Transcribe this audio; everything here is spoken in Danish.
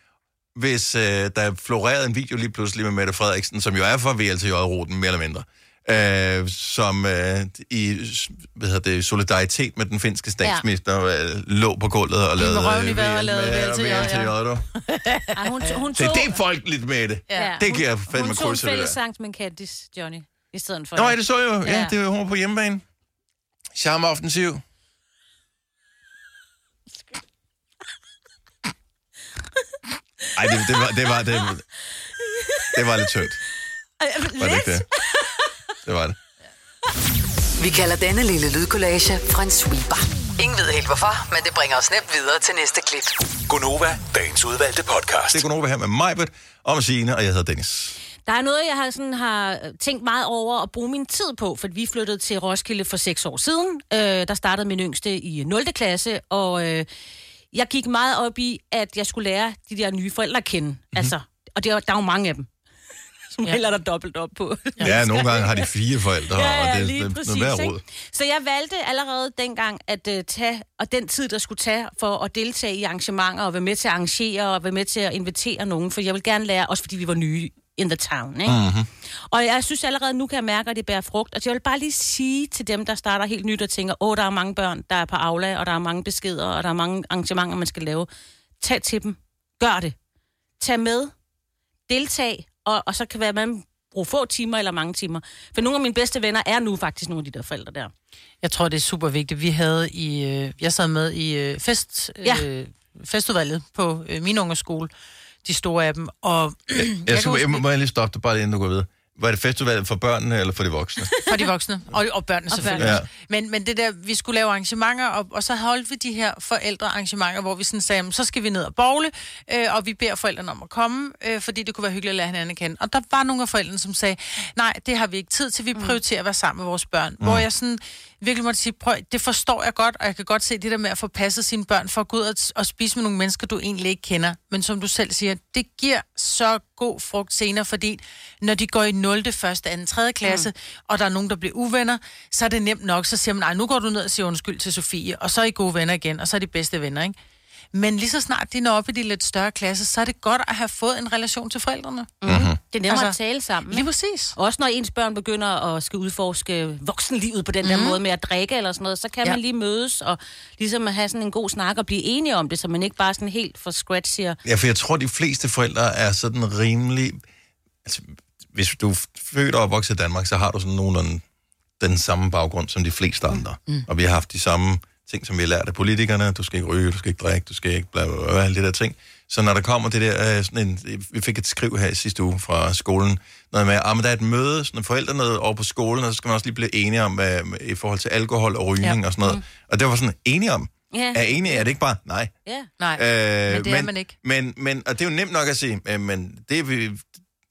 hvis øh, der florerede en video lige pludselig med Mette Frederiksen, som jo er fra VLTJ-ruten, mere eller mindre, øh, som øh, i hvad hedder det, solidaritet med den finske statsminister ja. øh, lå på gulvet og lavede røven i vejret og lavede med- VLTJ, ja. Ej, hun, hun Det er tog, det folkeligt med det. Ja. Det giver fandme hun tog en fælles sang med Candice, Johnny, i stedet for. Nå, ja, det så jeg jo. Ja, Ja. det var hun på hjemmebane. Charme offensiv. Ej, det, det, var, det, var, det, det var lidt tyndt. Var det ikke det? Det var det. Vi kalder denne lille lydkollage en sweeper. Ingen ved helt hvorfor, men det bringer os nemt videre til næste klip. Gonova, dagens udvalgte podcast. Det kunne over her med Majbet og med Signe, og jeg hedder Dennis. Der er noget, jeg har, sådan, har tænkt meget over at bruge min tid på, for vi flyttede til Roskilde for seks år siden. Øh, der startede min yngste i 0. klasse, og øh, jeg gik meget op i, at jeg skulle lære de der nye forældre at kende. Mm-hmm. Altså, og det, er- der er jo mange af dem, som ja. heller der dobbelt op på. Ja, nogle gange har de fire forældre, Ja, og ja, det, lige det, præcis. det er råd. Så jeg valgte allerede dengang at uh, tage, og den tid, der skulle tage for at deltage i arrangementer, og være med til at arrangere, og være med til at invitere nogen, for jeg vil gerne lære, også fordi vi var nye in the town. Ikke? Mm-hmm. Og jeg synes allerede, nu kan jeg mærke, at det bærer frugt. Og jeg vil bare lige sige til dem, der starter helt nyt og tænker, åh, der er mange børn, der er på Aula, og der er mange beskeder, og der er mange arrangementer, man skal lave. Tag til dem. Gør det. Tag med. Deltag. Og, og så kan være, man bruge få timer eller mange timer. For nogle af mine bedste venner er nu faktisk nogle af de der forældre der. Jeg tror, det er super vigtigt. Vi havde i... Øh, jeg sad med i øh, fest, øh, Ja. festudvalget på øh, min unge skole. De store af dem. Og Jeg, kan skal, huske- jeg, må, må jeg lige stoppe dig bare lige, inden du går videre. Var det festival for børnene eller for de voksne? For de voksne. Og, og børnene selvfølgelig. børnene. Ja. Men, men det der, vi skulle lave arrangementer, og, og så holdt vi de her forældrearrangementer, hvor vi sådan sagde, "Jamen, så skal vi ned og bogle, øh, og vi beder forældrene om at komme, øh, fordi det kunne være hyggeligt at lære hinanden kende. Og der var nogle af forældrene, som sagde, nej, det har vi ikke tid til, vi prioriterer at være sammen med vores børn. Mm. Hvor jeg sådan virkelig måtte sige, prøv, det forstår jeg godt, og jeg kan godt se det der med at få passet sine børn for at gå ud og, og spise med nogle mennesker, du egentlig ikke kender. Men som du selv siger, det giver så god frugt senere, fordi når de går i 0., 1., 2., 3. klasse, mm. og der er nogen, der bliver uvenner, så er det nemt nok. Så siger man, nej, nu går du ned og siger undskyld til Sofie, og så er I gode venner igen, og så er de bedste venner, ikke? Men lige så snart de når op i de lidt større klasser, så er det godt at have fået en relation til forældrene. Mm-hmm. Det er nemmere Altså, at tale sammen. Lige Ikke? præcis. Også når ens børn begynder at skal udforske voksenlivet på den der måde med at drikke eller sådan noget, så kan Ja. man lige mødes og ligesom have sådan en god snak og blive enige om det, så man ikke bare sådan helt fra scratch siger, Ja, for jeg tror, de fleste forældre er sådan rimelig... Altså, hvis du er født og opvokset i Danmark, så har du sådan nogenlunde den samme baggrund som de fleste andre. Mm. Og vi har haft de samme ting, som vi har lært af politikerne. Du skal ikke ryge, du skal ikke drikke, du skal ikke bla, bla, bla, alle de der ting. Så når der kommer det der, øh, sådan en, vi fik et skriv her i sidste uge fra skolen, noget med, at der er et møde, sådan forældre noget over på skolen, og så skal man også lige blive enige om, hvad, i forhold til alkohol og rygning Ja. og sådan noget. Mm. Og det var sådan, enige om. Ja. Er enige, er det ikke bare, nej. ja, Nej, Øh, men det er man ikke. Men, men, og det er jo nemt nok at sige, øh, men, det vi,